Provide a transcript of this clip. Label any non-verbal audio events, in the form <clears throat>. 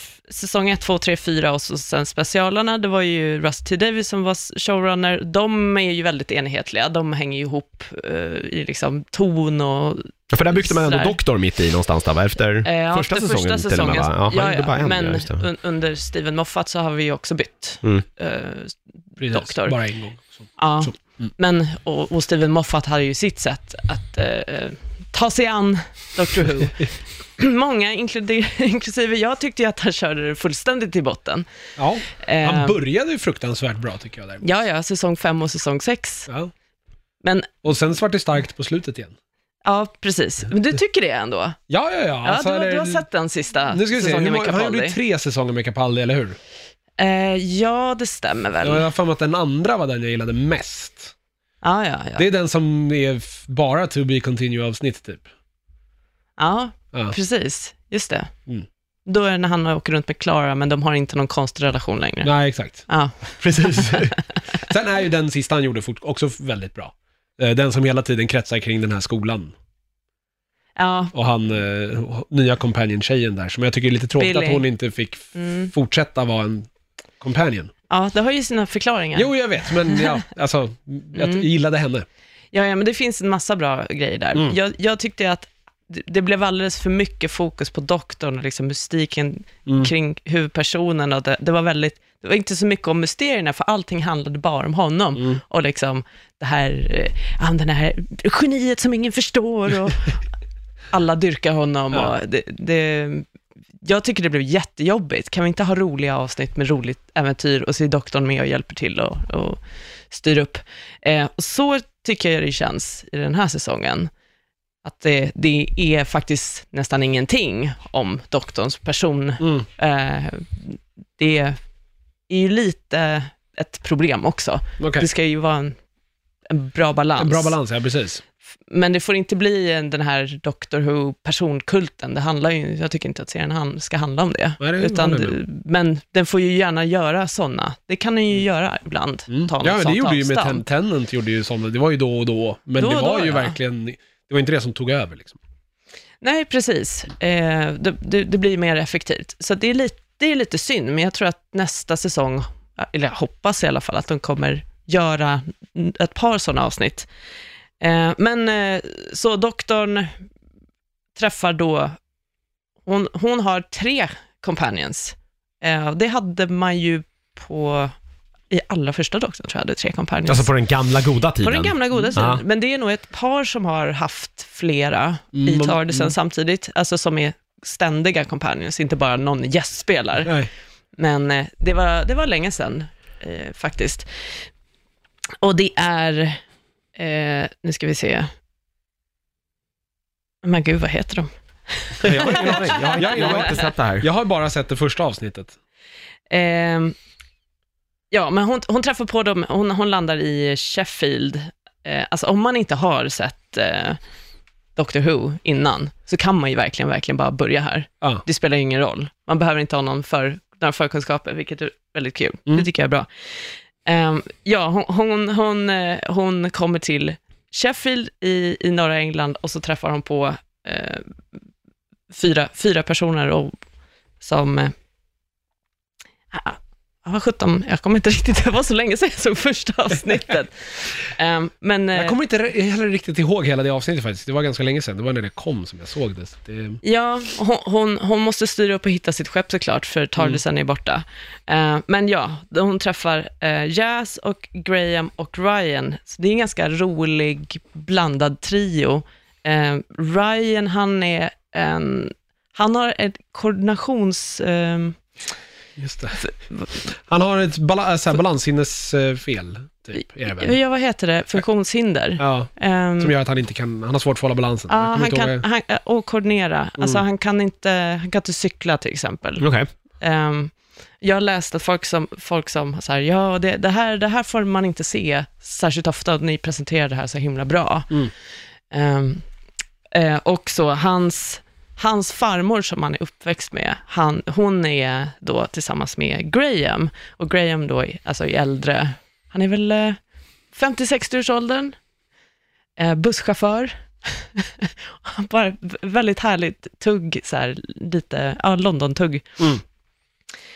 säsong 1, 2, 3, 4 och så sen specialarna, det var ju Rusty T. Davis som var showrunner. De är ju väldigt enhetliga, de hänger ju ihop eh, i liksom ton och För där byggde man ändå Sådär. doktor mitt i någonstans där, va? Efter Eh, ja, första efter säsongen första till och med, va? ja, han gjorde bara ja, en, men ja, just det. un, under Steven Moffat så har vi ju också bytt. Mm. eh, Precis, Doktor. Bara en gång. Så. ja. Mm. Men, och, och Steven Moffat hade ju sitt sätt att eh, ta sig an Doctor Who. <clears throat> Många, <laughs> inklusive jag, tyckte ju att han körde det fullständigt i botten. Ja, Eh, han började ju fruktansvärt bra tycker jag. Ja, ja, säsong fem och säsong sex. Ja. Men, Och sen svart det starkt på slutet igen. ja, precis. Men du tycker det ändå? Ja, ja, ja. Ja, alltså, du, du har sett den sista Nu ska vi se, säsongen med många, han gjorde ju Capaldi? tre säsonger med Capaldi, eller hur? Eh, ja, det stämmer väl. Jag har för mig att den andra var den jag gillade mest. Ja, ja, ja. Det är den som är f- bara to be continue-avsnitt typ. Ja, Ja. precis. Just det. Mm. Då är det när han åker runt med Clara, men de har inte någon konstig relation längre. Nej, exakt. Ja, <laughs> Precis. <laughs> Sen är ju den sista han gjorde fort, också väldigt bra. Eh, Den som hela tiden kretsar kring den här skolan. ja, Och han, eh, nya companion-tjejen där, som jag tycker är lite tråkigt Billy. att hon inte fick f- Mm. fortsätta vara en companion. Ja, det har ju sina förklaringar. Jo, jag vet, men ja, <laughs> alltså, jag Mm. gillade henne. Ja, ja, men det finns en massa bra grejer där. Mm. Jag, jag tyckte att det- det blev alldeles för mycket fokus på doktorn och liksom mystiken Mm. kring huvudpersonen. Och det, det var väldigt, det var inte så mycket om mysterierna, för allting handlade bara om honom. Mm. Och liksom det här, eh, ja, den här geniet som ingen förstår och <laughs> alla dyrkar honom. Ja. Och det, det, jag tycker det blev jättejobbigt. Kan vi inte ha roliga avsnitt med roligt äventyr och så är doktorn med och hjälper till och, och styr upp. Eh, och så tycker jag det känns i den här säsongen. Att det, det är faktiskt nästan ingenting om doktorns person. Mm. Eh, det är ju lite ett problem också. Okej. Det ska ju vara en, en bra balans. En bra balans, ja precis. Men det får inte bli en, den här Doctor Who-personkulten. Det handlar ju, jag tycker inte att serien ska handla om det. Det Utan, men den får ju gärna göra sådana. Det kan den ju göra ibland. Mm. Ta Ja, det gjorde ju med. Ten Tenant, gjorde ju sådana, det var ju då och då, men Då det var då, ju ja. verkligen, det var inte det som tog över liksom. Nej, precis. Eh, det, det, det blir mer effektivt. Så det är, lite, det är lite synd, men jag tror att nästa säsong, eller jag hoppas i alla fall, att de kommer göra ett par sådana avsnitt. Eh, men eh, så doktorn träffar då, hon, hon har tre companions. Eh, det hade man ju på, i allra första doktorn tror jag, hade tre companions. Alltså på den gamla goda tiden. På den gamla goda tiden. Ja. Men det är nog ett par som har haft flera Mm, i Tardisen mm. samtidigt, alltså som är ständiga companions, inte bara någon gästspelar. Nej. Men eh, det, var, det var länge sedan eh, faktiskt. Och det är, eh, nu ska vi se, men gud, vad heter de? Jag, aning. jag, jag, jag har inte sett det här. Jag har bara sett det första avsnittet. Ehm, ja, men hon, hon träffar på dem, hon, hon landar i Sheffield. Eh, alltså om man inte har sett eh, Doctor Who innan, så kan man ju verkligen, verkligen bara börja här. Ja. Det spelar ingen roll. Man behöver inte ha någon för, några förkunskaper, vilket är väldigt kul. Mm. Det tycker jag är bra. Ehm, ja, hon, hon, hon, eh, hon kommer till Sheffield i, i norra England och så träffar hon på eh, fyra, fyra personer och, som eh, Ja, vad sjutton, jag kommer inte riktigt, det var så länge sedan jag såg första avsnittet. <laughs> Ehm, men, eh, Jag kommer inte heller riktigt ihåg hela det avsnittet faktiskt. Det var ganska länge sedan. Det var när det kom som jag såg det. Det ja, hon, hon, hon måste styra upp och hitta sitt skepp såklart, för Tardisen är borta. Ehm, men ja, hon träffar uh, Jazz och Graham och Ryan. Så det är en ganska rolig, blandad trio. Ehm, Ryan, han är en, han har ett koordinations... ehm, Just det. Han har ett bala- så här balanssinnesfel, typ, är det väl? ja, vad heter det? Funktionshinder. Ja, Ehm, som gör att han inte kan, han har svårt att hålla balansen. Ja, han ihåg- kan, han, eh, och koordinera. Alltså Mm. han kan, inte, han kan inte cykla till exempel. Okej. Ehm, jag har läst att folk som, folk som så här, ja, det, det, här, det här får man inte se särskilt ofta, och ni presenterar det här så himla bra. Mm. Ehm, eh, och så hans, hans farmor som han är uppväxt med, han, hon är då tillsammans med Graham, och Graham då är, alltså är äldre, han är väl eh, 50-60 års åldern, eh, busschaufför, <laughs> bara väldigt härligt tugg, så här, lite, ja, London-tugg. Mm.